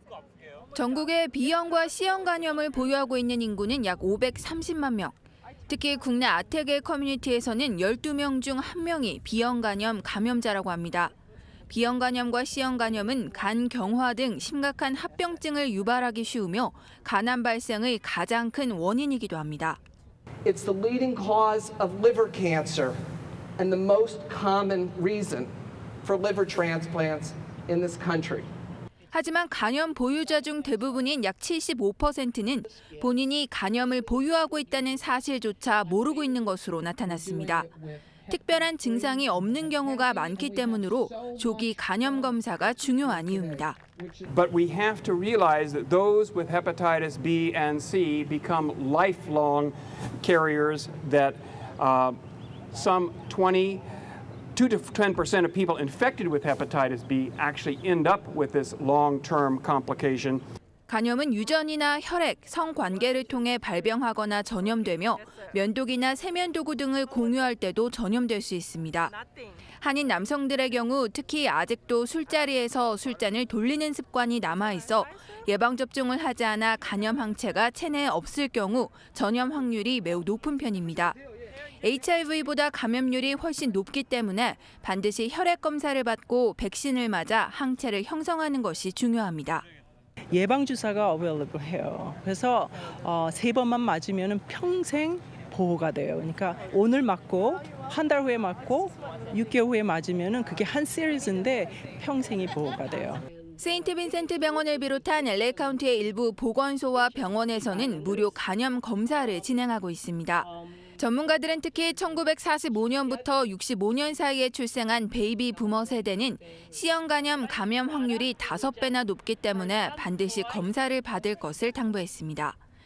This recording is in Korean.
전국에 B형과 C형 간염을 보유하고 있는 인구는 약 530만 명. 특히 국내 아태계 커뮤니티에서는 12명 중 1명이 B형 간염 감염자라고 합니다. B형 간염과 C형 간염은 간 경화 등 심각한 합병증을 유발하기 쉬우며 간암 발생의 가장 큰 원인이기도 합니다. It's the leading cause of liver cancer and the most common reason for liver transplants in this country. 하지만 간염 보유자 중 대부분인 약 75%는 본인이 간염을 보유하고 있다는 사실조차 모르고 있는 것으로 나타났습니다. 특별한 증상이 없는 경우가 많기 때문으로 조기 간염 검사가 중요한 이유입니다. But we have to realize that those with hepatitis B and C become lifelong carriers, that uh, some 20 2 to 10 percent of people infected with hepatitis B actually end up with this long term complication. 간염은 유전이나 혈액, 성관계를 통해 발병하거나 전염되며 면도기나 세면도구 등을 공유할 때도 전염될 수 있습니다. 한인 남성들의 경우 특히 아직도 술자리에서 술잔을 돌리는 습관이 남아 있어 예방접종을 하지 않아 간염 항체가 체내에 없을 경우 전염 확률이 매우 높은 편입니다. HIV보다 감염률이 훨씬 높기 때문에 반드시 혈액 검사를 받고 백신을 맞아 항체를 형성하는 것이 중요합니다. 예방 주사가 어웨일러블 해요. 그래서 어, 세 번만 맞으면 평생 보호가 돼요. 그러니까 오늘 맞고 한 달 후에 맞고 6개월 후에 맞으면 그게 한 시리즈인데 평생이 보호가 돼요. 세인트 빈센트 병원을 비롯한 LA 카운티의 일부 보건소와 병원에서는 무료 간염 검사를 진행하고 있습니다. 전문가들은 특히 1945년부터 65년 사이에 출생한 베이비 부머 세대는 C형 간염 감염 확률이 5배나 높기 때문에 반드시 검사를 받을 것을 당부했습니다.